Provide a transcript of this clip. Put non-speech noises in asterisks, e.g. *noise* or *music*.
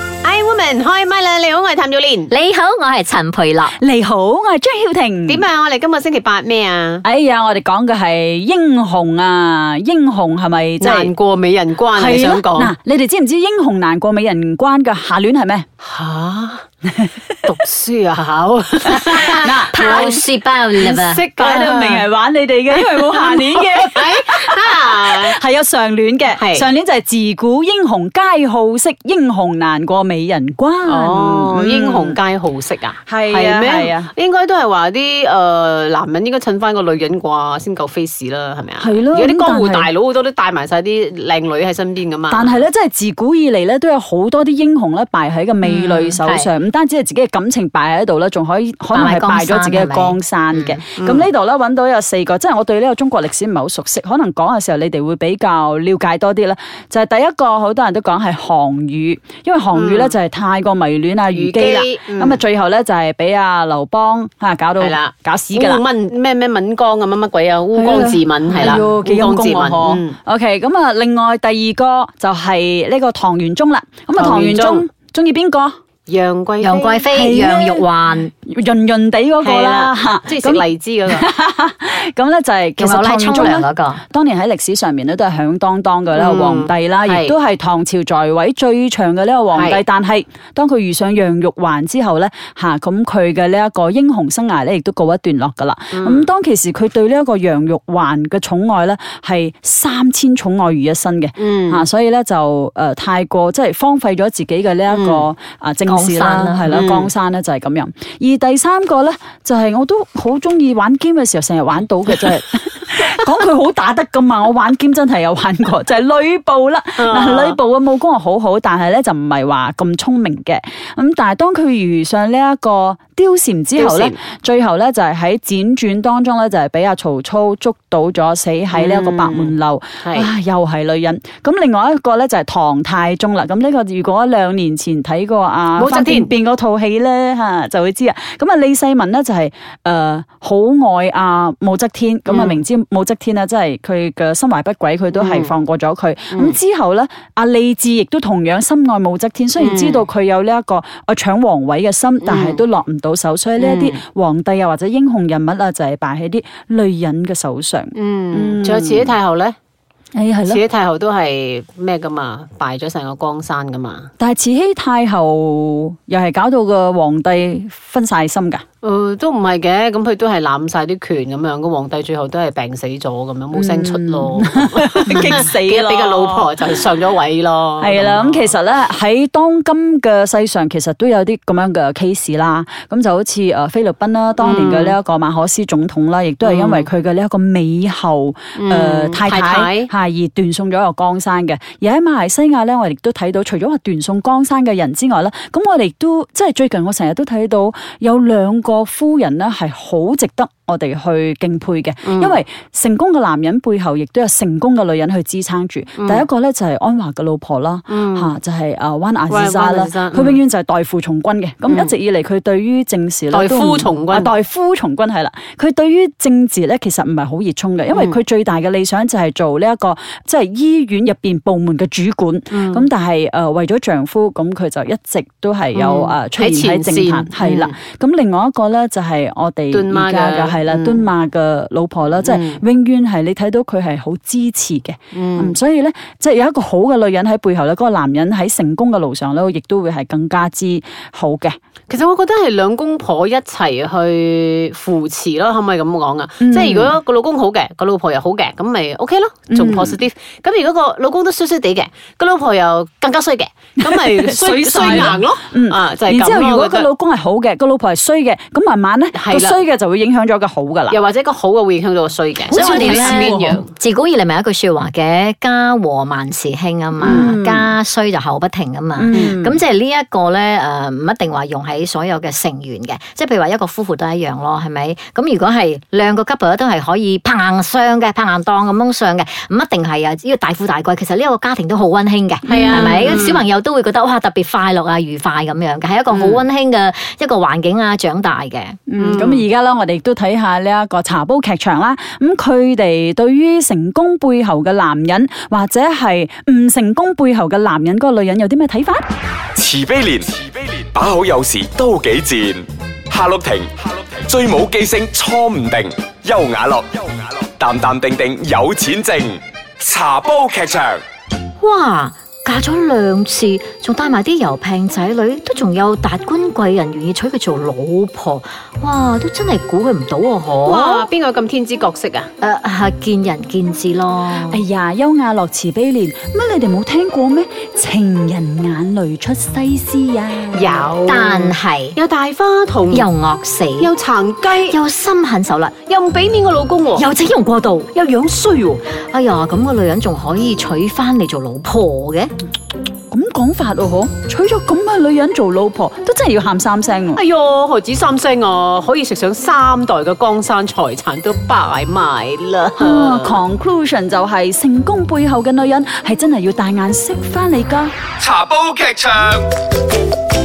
I woman 開唛啦！你好，我係譚耀蓮。你好，我係陳培樂。你好，我係張曉婷。點啊？我哋今個星期八咩啊？哎呀，我哋講嘅係英雄啊，英雄係咪即難係？過美人關啊，你係想咯講嗱，你哋知唔知英雄難過美人關嘅下聯係咩？吓？讀書啊，考嗱，拋書包啦識擺到明係玩你 *laughs* 哋嘅，因為冇下聯嘅。啊！係有上聯係嘅，上聯就係自古英雄皆好色，英雄難過美人關。哦，嗯英雄皆好色啊，係啊係啊，應該都係話啲誒男人應該襯翻個女人啩，先夠 face 啦，係咪啊？係咯而家啲江湖咁但係大佬好多都帶埋晒啲靚女喺身邊噶嘛。但係咧，真係自古以嚟咧，都有好多啲英雄咧，敗喺個美女手上，唔、嗯單止係嗯自己嘅感情敗喺度啦，仲可以可能係敗咗自己嘅江山嘅。咁呢度咧揾到有四個，即係我對呢個中國歷史唔係好熟悉，可能講嘅時候你哋會比較了解多啲啦。就係、第一個，好多人都講係項羽，因為項羽咧就係太過迷戀啊嗯虞姬啦，虞姬咁嗯啊、最後咧就係俾阿劉邦嚇搞到係啦搞屎㗎啦。烏敏咩咩敏江咁乜乜鬼啊？烏江自刎係啦，哎呦幾烏陰江自公啊！刎。嗬嗯 OK，咁啊，另外第二個就係呢個唐玄宗啦。咁啊，唐唐玄玄宗宗中意邊個？楊貴嘛，楊貴妃、係啊楊玉環，潤潤地嗰個係啦，啦嚇，即係食咁荔枝嗰 *laughs* 個。咁咧就係其其實實拉沖唐玄宗涼咧，嗰個。當年喺歷史上面咧都係響當當嘅呢啊嗯個皇帝啦，係亦都係唐朝在位最長嘅呢個皇帝係。但係當佢遇上楊玉環之後咧，嚇咁佢嘅呢一個英雄生涯咧，亦都告一段落㗎啦。嗯咁當其時佢對呢一個楊玉環嘅寵愛咧係三千寵愛如一身嘅。嗯啊，所以咧就誒、呃太過即係荒廢咗自己嘅呢一個啊政事江山啦啦，係啦嗯，江山咧就係咁樣。而第三個咧就係、我都好中意玩 game 嘅時候，成日玩到嘅就係 *laughs* 講佢好打得噶嘛，我玩劍真係有玩過，就係、呂布啦。啊嗱、呂布嘅武功係好好，但係咧就唔係話咁聰明嘅。咁但係當佢遇上呢一個貂蟬之後貂咧蟬，最後咧就係喺輾轉當中咧就係俾阿曹操捉到咗，死喺呢一個嗯白門樓。係啊，又係女人。咁另外一個咧就係唐太宗啦。咁呢個如果兩年前睇過啊武則翻天變嗰套戲咧嚇，就會知啊。咁啊，李世民咧就係誒好愛啊武則天。咁啊，嗯明知武則天啊，即係佢嘅心懷不軌，佢都係嗯放過咗佢。咁嗯之後咧，阿李治亦都同樣深愛武則天，雖嗯然知道佢有呢一個啊搶皇位嘅心，但係都落唔到手。所以呢嗯一啲皇帝啊或者英雄人物啊，就係敗喺啲女人嘅手上。嗯，仲有慈禧太后咧，誒係慈咯。禧太后都係咩噶嘛，敗咗成個江山噶嘛。但係慈禧太后又係搞到個皇帝分晒心㗎，誒、呃都唔係嘅，咁佢都係攬晒啲權咁樣，個皇帝最後都係病死咗咁樣，冇聲出咯， *laughs* 嗯激死俾俾個老婆就上咗位咯。係啦，咁其實咧喺當今嘅世上，其實都有啲咁樣嘅 case 啦。咁就好似誒菲律賓啦，當年嘅呢一個馬可斯總統啦，亦都係因為佢嘅呢一個美後誒呃太太嗯太係而斷送咗個江山嘅。而喺馬來西亞咧，我亦都睇到，除咗話斷送江山嘅人之外咧，咁我哋都即係最近我成日都睇到有兩個夫人咧係好值得。我哋去敬佩嘅，因為成功嘅男人背後亦都有成功嘅女人去支撐住。第一個咧就係安華嘅老婆啦，吓、就係啊灣雅之莎灣雅啦之莎，佢永遠就係代父從軍嘅。咁、一直以嚟佢對於政事咧代都唔夫從軍啊代夫從軍係啦，佢對於政治咧其實唔係好熱衷嘅，因嗯為佢最大嘅理想就係做呢、一個即係醫院入邊部門嘅主管。咁、嗯但係誒、呃、為咗丈夫，咁佢就一直都係有誒、呃出現喺政嗯喺前線嗯壇係啦。咁另外一個咧就係我哋敦馬而嘅家嘅係啦，嗯敦馬嘅老婆啦，即係永遠係你睇到佢係好支持嘅，嗯，所以咧即係有一個好嘅女人喺背後咧，嗰個男人喺成功嘅路上咧，亦都會係更加之好嘅。其實我覺得係兩公婆一齊去扶持咯，可唔可以咁講啊？嗯即係如果個老公好嘅，個老婆又好嘅，咁咪 OK 咯，嗯仲 positive。咁如果個老公都衰衰地嘅，個老婆又更加衰嘅，咁 *laughs* 咪衰衰晒衰啦硬咯。嗯啊，就係咁然之後，咯如我果覺個得老公係好嘅，個老婆係衰嘅，咁慢慢咧係個啦衰嘅就會影響咗個好噶啦。又或者個好嘅會影響到個衰嘅，好所以似我我哋哋係咧鴛鴦。自古以嚟咪有一句説話嘅，家和萬事興啊嘛，家衰就口不停啊嘛。嗯咁即係呢一個咧，誒、唔一定話用喺所有嘅成員嘅，即係譬如話一個夫婦都一樣咯，係咪？咁如果係兩個 couple 都係可以拍硬上嘅，拍硬檔咁樣上嘅，唔一定係啊呢個大富大貴。其實呢一個家庭都好温馨嘅，係啊係咪？小朋友都會覺得哇特別快樂啊、愉快咁樣嘅，係一個好温馨嘅一個環境啊長大大嘅。嗯，咁而家咧，我哋亦都睇下呢一個茶煲劇場啦。咁佢哋對於成功背後嘅男人，或者係唔成功背後嘅男人嗰個女人有啲咩睇法？慈悲蓮，慈悲蓮，把口有時都幾賤。夏綠庭，夏綠庭，最冇記性錯唔定。優雅樂，優雅樂，淡淡定定有錢剩。茶煲劇場，哇！嫁咗兩次，仲帶埋啲油瓶仔女，都仲有達官貴人願意娶佢做老婆，哇！都真係估佢唔到喎，嗬！哇，邊個咁天之角色啊？誒係呃見仁見智咯。哎呀，優雅樂慈悲蓮，乜你哋冇聽過咩？情人眼淚出西施啊！有，但係有大花筒，又惡死，又殘雞，又心狠手辣，又唔俾面個老公喎，又整容過度。又樣衰喎。哦哎呀，咁個女人仲可以娶翻嚟做老婆嘅？咁講法喎，嗬，娶咗咁嘅女人做老婆，都真係要喊三聲喎。哎喲，何止三星啊，可以食上三代嘅江山財產都敗埋啦。啊，conclusion 就係、成功背後嘅女人係真係要大眼識翻你㗎。茶煲劇場。